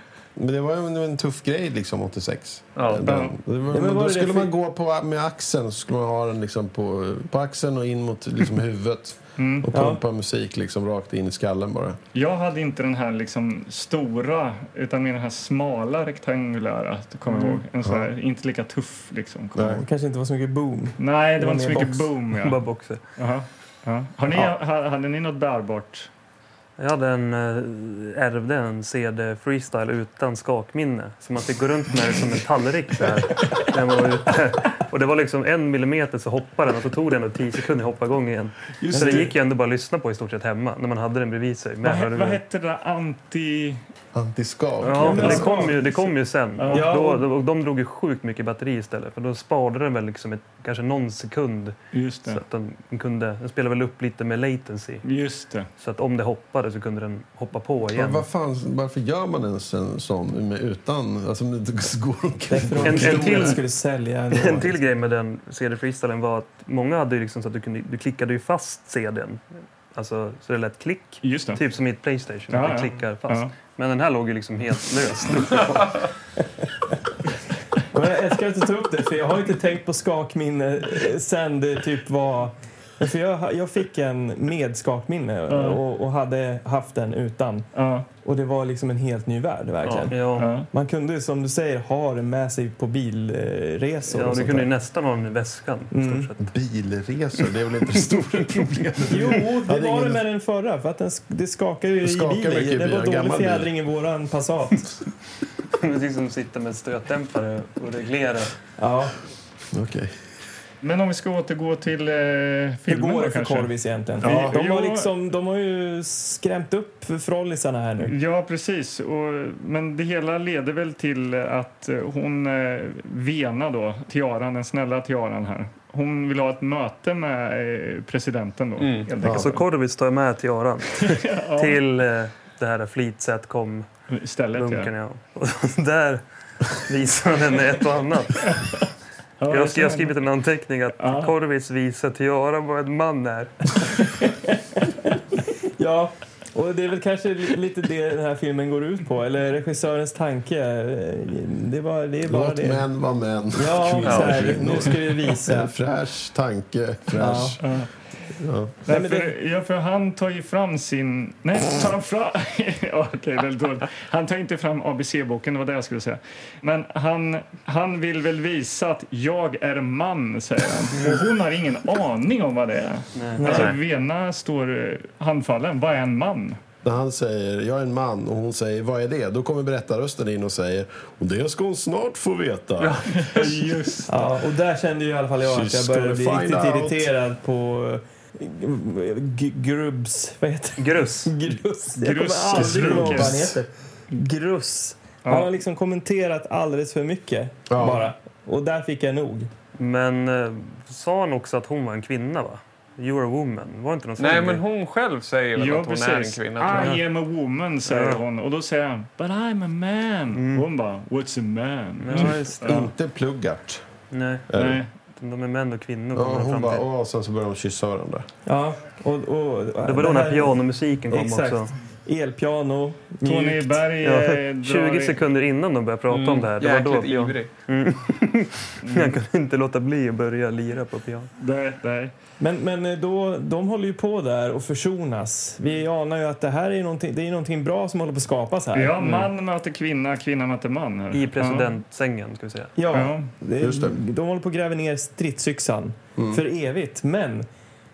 Men det var ju en, en tuff grej liksom, 86. Ja. Den, det var, men men vad är då det skulle för- man gå på, med axeln, så skulle man ha den liksom på, på axeln och in mot liksom, huvudet. Och pumpa musik liksom, rakt in i skallen bara. Mm. Jag hade inte den här liksom stora, utan mer den här smala rektangulära. Du kommer jag ihåg. En sån här, inte lika tuff. Liksom, kommer jag Nej. ihåg. Det kanske inte var så mycket boom. Nej, det var var inte så mer mycket box. boom. Bara Ja. boxer. Jaha. Ja. Har ni, ha- Hade ni något bärbart? Jag hade en, eh, ärvde en CD freestyle utan skakminne. Så man fick gå runt med det som en tallrik. Där, när man var ute. Och det var liksom en millimeter så hoppade den och så tog det ändå tio sekunder att hoppa igång igen. så det gick ju ändå bara att lyssna på i stort sett hemma när man hade den bredvid sig. Vad, Men he- vad hette det där anti... Antiskak. Ja, men det liksom. kom ju, det kom ju sen. Och Ja, då, och- då, och de drog ju sjukt mycket batteri istället. För då sparade den väl liksom ett, kanske någon sekund. Just Så det. att den, den kunde, den spelade väl upp lite med latency. Just det. Så att om det hoppade så kunde den hoppa på Men igen. vad fan, varför gör man ens en sån med utan... Alltså, om det går omkring. Därför En- en de tror att till- de skulle sälja. ändå. En till grej med den CD freestylen var att många hade ju liksom så att du, kunde, du klickade ju fast CDn. Alltså, så det lät klick. Just det. Typ som i ett Playstation, Ja, att ja. det klickar fast. Ja. Men den här låg ju liksom helt löst. Och jag älskar att du tar upp det, för jag har inte tänkt på skakminne eh, sen det typ var... För jag, jag fick en med skakminne och, och hade haft den utan. Ja. Och det var liksom en helt ny värld verkligen. ja. Ja. Man kunde som du säger ha den med sig på bilresor. Ja, och du sånt kunde ju där. nästan ha den i väskan. i Mm. stort sett. Bilresor, det är väl inte det stora problemet? Jo, det Hade var det ingen- med den förra. För att den, sk- det skakade ju Det skakar i bilen. mycket i Det bilen, var dålig gammal bil. fjädring i våran Passat. Precis som sitta med stötdämpare och reglera. Ja, Okej. Men om vi ska återgå till eh, hur filmen går då det för kanske. Corvis egentligen? Ja. De, har Jo. liksom, de har ju skrämt upp för frollisarna här nu. Ja, precis. Och, men det hela leder väl till att eh, hon, eh, Vena då, tiaran, den snälla tiaran här, hon vill ha ett möte med eh, presidenten Mm. då. helt enkelt. Så Korvis tar med tiaran Ja, till eh, det här flitset kom stället bunkern ja. ja. Och där visar han henne ett och annat. Ja, Jag har, jag har skrivit en anteckning att Ja. Korvis visar tiaran vad en man är. Ja, och det är väl kanske li- lite det den här filmen går ut på. Eller regissörens tanke. eh, Det, var, det är bara Låt det. män vara män. Ja, kvinnor så här, kvinnor. nu ska vi visa. En fräsch tanke, fräsch Ja. Nej, för, ja, för han tar ju fram sin... Nej, tar han fram... Ja, Okej, väldigt dåligt. Han tar inte fram ABC-boken, det var det jag skulle säga. Men han, han vill väl visa att jag är man, säger han. Och hon har ingen aning om vad det är. Nej. Alltså, Nej. Vena står eh, handfallen. Vad är en man? När han säger jag är en man och hon säger vad är det? Då kommer berättarrösten in och säger och det ska hon snart få veta. Just ja, och där kände ju i alla fall jag att jag She's började gonna bli find riktigt out. irriterad på eh, g- Grubbs... Vad heter det? Gruss. Gruss. Jag kommer Gruss. aldrig ihåg vad han Gruss. heter. Gruss. Ja. Han har liksom kommenterat alldeles för mycket Ja. bara. Och där fick jag nog. Men eh, sa han också att hon var en kvinna va? You're a woman. Var det inte någon sån Nej, grej? men hon själv säger väl Ja, att hon precis. Ah. är en kvinna. tror jag. I am a woman, säger Ja. Mm. hon. Och då säger han, but I'm a man. Och hon bara, what's a man? Ja, just det. Inte pluggart. Nej. Nej. De är män och kvinnor. Ja, kommer de hon fram bara, till. och sen så börjar de kyssa varandra. Ja, och, och, det var då det när här- pianomusiken kom Exakt. också. Elpiano. Tony mjukt. Berg, Ja, eh, 20 drar i- sekunder innan de började prata om det här, det var då Mm, Jäkligt pian- ivrig. Mm. Jag kunde inte låta bli att börja lira på piano. Nej, nej. Men, men eh, då, de håller ju på där och försonas. Vi anar ju att det här är någonting, det är någonting bra som håller på att skapas här. Ja, man möter kvinna, kvinna möter man. Mm. Här. I presidentsängen, ska vi säga. Ja, Ja. det, Just det. de håller på att gräva ner stridsyxan Mm. för evigt. Men